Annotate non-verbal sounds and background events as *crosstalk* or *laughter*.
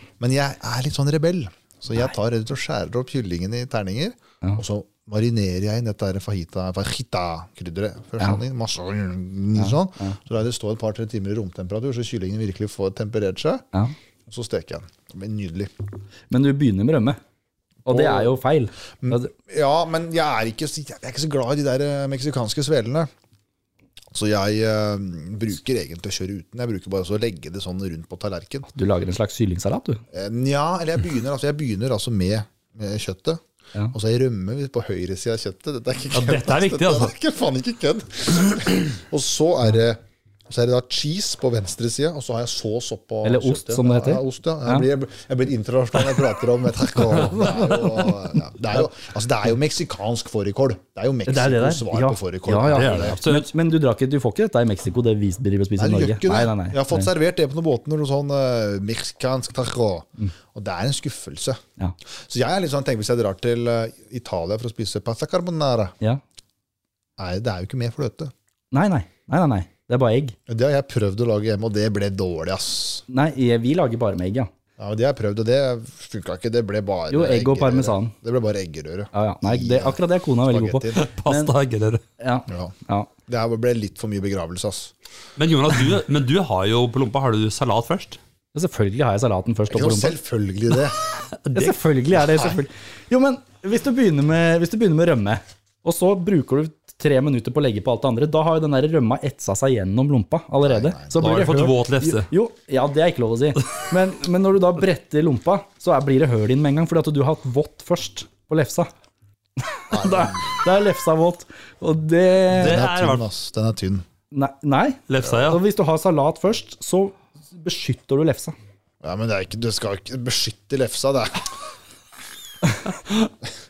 Men jeg er litt sånn rebell, så jeg tar rett og skjærer opp kyllingen i terninger, og så marinerer jeg inn dette her fajita- fajita-krydderet. først sånn inn, masse sånn. Så lar jeg det stå et par-tre timer i romtemperatur, så kyllingen virkelig får temperert seg. ja. Og så steker jeg den. Det blir nydelig. Men du begynner med rømme. Og det er jo feil. Mm. Altså, Ja, men jeg er ikke, så- jeg er ikke så glad i de der eh, meksikanske svelene. Så jeg eh, bruker egentlig å kjøre uten. Jeg bruker bare så å legge det sånn rundt på tallerken. Du lager en slags kyllingsalat, du. Eh, Nja, eller jeg begynner, altså, jeg begynner altså med, med kjøttet. Ja. Og så jeg rømmer vi på høyresida av kjøttet. Dette er ikke kødd. dette er ass. viktig, Dette altså. er ikke, faen ikke kødd. Og så er det så er det da cheese på venstre side, og så har jeg saus oppå Eller ost, som det heter. Ja, ost, ja. Jeg blir, jeg blir- jeg blir internasjonal når jeg prater om tacoen. Det er jo, ja, det er jo, altså, det er jo meksikansk fårikål. Det er jo Det er det der. Mexicos svar Ja. på fårikål. Det er Ja, ja. det, Men, absolutt. men du, drar ikke, du får ikke dette i Mexico, det vi driver og Nei, spiser i du gjør Norge? ikke Nei, det. nei, nei. Jeg har fått Nei. servert det på noen båter, noe sånn eh, meksikansk taco. Mm. Og det er en skuffelse. Ja. Så jeg er litt sånn, tenker hvis jeg drar til eh, Italia for å spise pasta carbonara, Ja. er, det er jo ikke mer fløte. Nei, nei, nei, nei, nei. Det er bare egg. Det har jeg prøvd å lage hjemme, og det ble dårlig, ass. Nei, jeg- vi lager bare med egg, ja. Ja, men Det har jeg prøvd, og det funka ikke. Det ble bare Jo, egg og eggerøre. parmesan. Det ble bare eggerøre. ja, ja. Nei, det, akkurat det er kona veldig god på. Spagetti. Pasta eggerøre. Ja, Ja. ja. Det her ble litt for mye begravelse, ass. Men Jonas, du, men du har jo på lompa, har du salat først? Ja, selvfølgelig har jeg salaten først. oppå Jo, rumpa. selvfølgelig *laughs* det. Ja, selvfølgelig er det selvfølgelig. Jo, men hvis du, begynner med, hvis du begynner med rømme, og så bruker du tre minutter på å legge på alt det andre, da har jo den der rømma etsa seg gjennom lompa allerede. Så Da har blir du det fått høl- våt lefse. Jo, ja, det er ikke lov å si. Men, men når du da bretter lompa, så er, blir det høl i den med en gang, fordi at du har hatt vått først på lefsa. *laughs* Da, da er lefsa våt. Og det Det Den er er i tynn, ass. Den er tynn. Nei. nei. Lefsa, ja. Og hvis du har salat først, så beskytter du lefsa. Ja, men det er ikke, du skal ikke beskytte *laughs* lefsa, det. er-